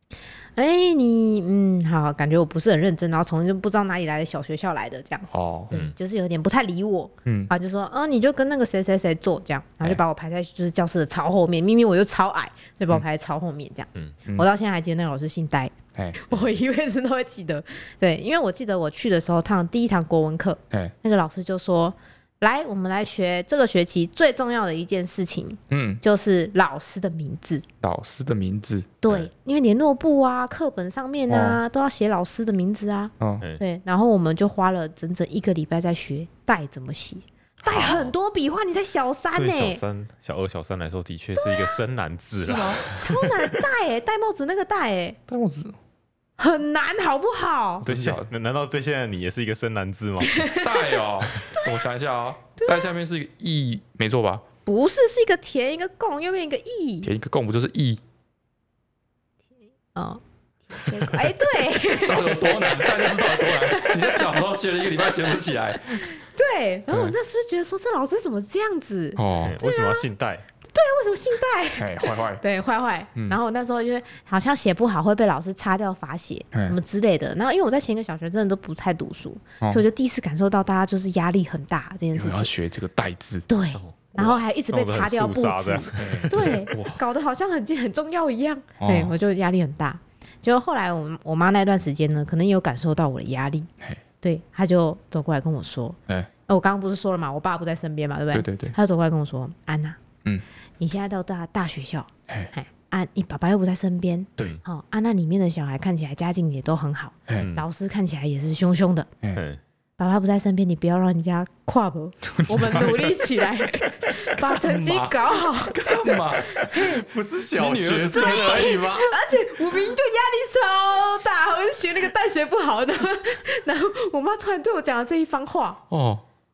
哎、你嗯，好，感觉我不是很认真，然后从就不知道哪里来的小学校来的这样，哦，对，嗯就是有点不太理我，嗯，啊，就说，嗯、你就跟那个谁谁谁坐这样，然后就哎把我排在就是教室的超后面，明明我就超矮，就把我排在超后面这样。嗯嗯我到现在还记得那个老师姓戴，哎， 我一辈子都会记得。对，因为我记得我去的时候，他第一堂国文课，哎，那个老师就说，来，我们来学这个学期最重要的一件事情，嗯，就是老师的名字。老师的名字，嗯对，因为联络簿啊、课本上面啊，都要写老师的名字啊。哦，哎对，然后我们就花了整整一个礼拜在学带怎么写，带很多笔画，你才小三欸呢、对小三、小二、小三来说，的确是一个生难字啊啦。超难戴哎、戴帽子那个戴哎、但我只很难好不好？对，真假现的难难道对现在你也是一个生难 字吗？带哦， 我想一下啊，带下面是一个义，没错吧？不是，是一个田一个共，右边一个义填一个共不就是义？哦。田共哎、对到底有多难？大家知道有多难？你在小时候学了一个礼拜学不起来对，然后我那时候就觉得说，这老师怎么这样子？哦哎，为什么要信贷？他为什么姓戴？ 哎，坏坏，对，坏坏。然后我那时候因为好像写不好会被老师擦掉罚写嗯什么之类的。然后因为我在前一个小学真的都不太读书，哦所以我就第一次感受到大家就是压力很大这件有事人要情。学这个代字，对哦，然后还一直被弄得很擦掉布肃杀这子样。对，搞得好像很很重要一样。哦对，我就压力很大。结果后来我我妈那段时间呢，可能也有感受到我的压力嘿，对，她就走过来跟我说，哎呃我刚刚不是说了嘛，我爸不在身边嘛，对不对？对对对，啊她就走过来跟我说，安娜，嗯，你现在到大大学校，哎哎，啊，你爸爸又不在身边，对，好、啊，那里面的小孩看起来家境也都很好，嗯老师看起来也是凶凶的，嗯爸爸不在身边，你不要让人家跨步，我们努力起来，把成绩搞好，干嘛？不是小你女儿学是生而已吗？而且我明明就压力超大，我就学那个蛋学不好的，然后我妈突然对我讲了这一番话，哦，